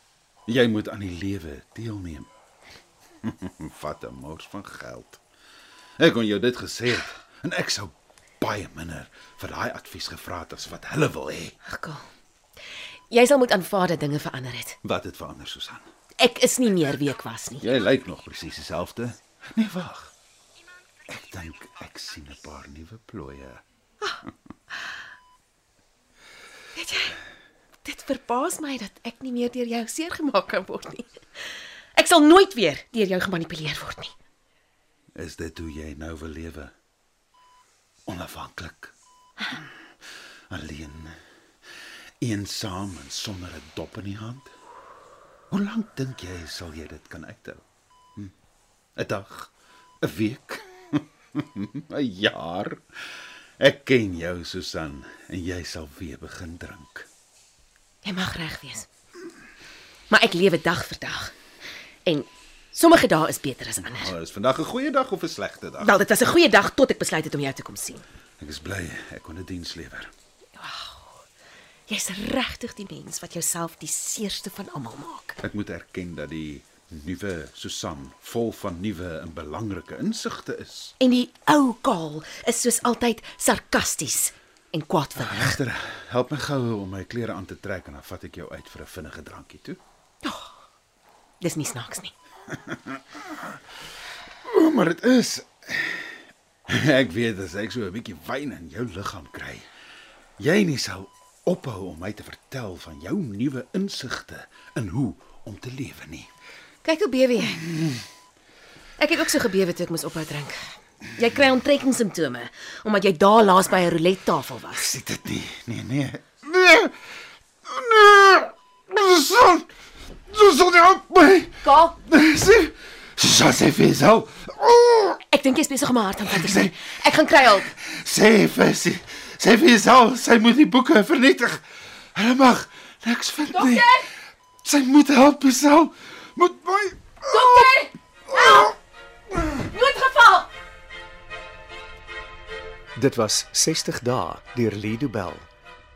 Jy moet aan die lewe deelneem. Vat 'n mors van geld. Ek kon jou dit gesê het en ek sou baie minder vir daai advies gevra het as wat hulle wil hê. Ag, Kaal. Jy sal moet aanvaar dat dinge verander het. Wat het verander, Susan? Ek is nie meer wie ek was nie. Jy lyk nog presies dieselfde. Nee, wag. Ek dink ek sien 'n paar nuwe plooie. Dit verbaas my dat ek nie meer deur jou seergemaak kan word nie. Ek sal nooit weer deur jou gemanipuleer word nie. Is dit hoe jy nou wil lewe? Onafhanklik. Alleen. Eensaam en sonder 'n dop in die hand. Hoe lank dink jy sal jy dit kan uithou? Hm? 'n Dag, 'n week, 'n jaar. Ek ken jou, Susan, en jy sal weer begin drink. Jy mag reg wees. Maar ek lewe dag vir dag. En sommige dae is beter as ander. Oh, is vandag 'n goeie dag of 'n slegte dag? Wel, dit was 'n goeie dag tot ek besluit het om jou te kom sien. Ek is bly ek kon 'n diens lewer. Jy's regtig die mens wat jouself die seerste van almal maak. Ek moet erken dat die nuwe Susan vol van nuwe en belangrike insigte is. En die ou Kaal is soos altyd sarkasties en kwaadwillig. Egter, help my gou om my klere aan te trek en dan vat ek jou uit vir 'n vinnige drankie toe. Dis nie snaaks nie. O, maar dit is Ek weet as ek so 'n bietjie wyn in jou liggaam kry, jy nie sou ophou om my te vertel van jou nuwe insigte in hoe om te lewe nie. Kyk hoe bewe jy. Ek het ook so gebewe toe ek moes ophou drink. Jy kry onttrekkingssimptome omdat jy daar laas by 'n roulette tafel was. Sien dit nie. Nee, nee. Nee. Nee. Susan. Susan, help my. Kaal, Sien. Susan sê vir jou. ek dink jy's besig om 'n hartaanval te kry. Ek gaan kry hulp. Sê vir sy. Sê vir jou, sy moet die boeke vernietig. Hulle mag niks vind nie. Dokter! Sy moet help self. Moet my. Dokter! Noodgeval. Dit was 60 dae deur Lido Bell.